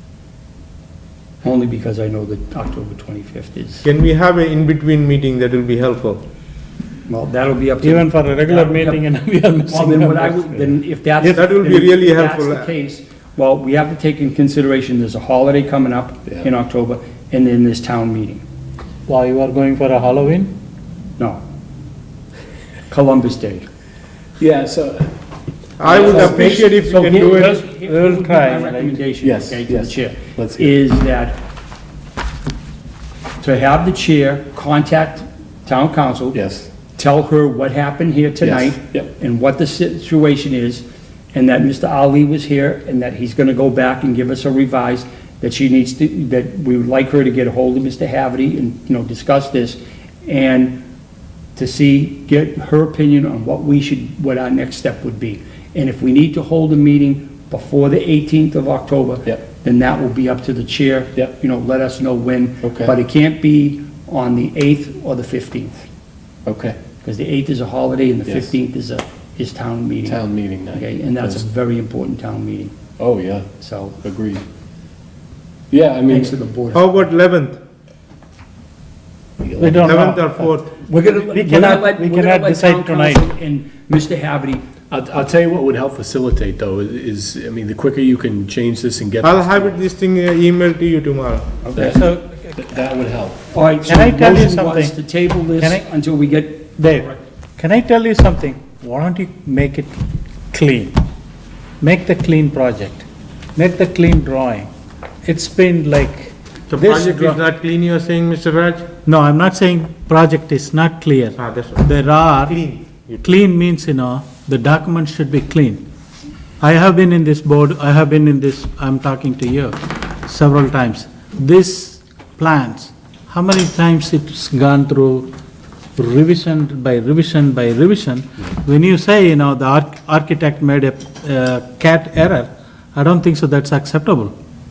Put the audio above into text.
only because I know that October 25th is, Can we have an in-between meeting that will be helpful? well, that'll be up to... even for a regular That'll be up- meeting and we are Well, missing then what I numbers. would, then if that's... Yes, that will be then if really helpful. that's the case, well, we have to take in consideration, there's a holiday coming up in October, and then this town meeting. Why, you are going for a Halloween? No. Columbus Day. Yeah, so, I would So- appreciate if you So can here- do here's- it. here We'll would be try, My right? recommendation, Yes, okay, to the yes. chair, Let's hear is that to have the chair contact town council. yes, Tell her what happened here tonight. yep. And what the situation is, and that Mr. Ali was here, and that he's gonna go back and give us a revised, that she needs to, that we would like her to get a hold of Mr. Haverty and, you know, discuss this, and to see, get her opinion on what we should, what our next step would be. And if we need to hold a meeting before the 18th of October. Yep. Then that will be up to the chair. Yep. You know, let us know when. Okay. But it can't be on the 8th or the 15th, okay, because the 8th is a holiday and the Yes. 15th is a, is town meeting. town meeting night. Okay, and that's a very important town meeting, Oh, yeah, so agreed. Yeah, I mean, thanks to the board. How about eleventh, We don't eleventh know. or fourth? We're gonna, we cannot- we cannot decide tonight. And Mr. Haverty, I'll, I'll tell you what would help facilitate though, is, I mean, the quicker you can change this and get. I'll have it, this thing uh, emailed to you tomorrow. That, So, that would help. all right, so Can I tell you motion was to something? table Can I- this until we get, Dave, can I tell you something? Why don't you make it clean? Make the clean project, make the clean drawing. It's been like. The this project draw- is not clean, you're saying, Mr. Raj? No, I'm not saying project is not clear. Ah, that's right. There are. Clean. Clean means, you know, the document should be clean. I have been in this board, I have been in this, I'm talking to you several times. This plans, how many times it's gone through revision by revision by revision? When you say, you know, the arch- architect made a uh, cat error, I don't think so that's acceptable.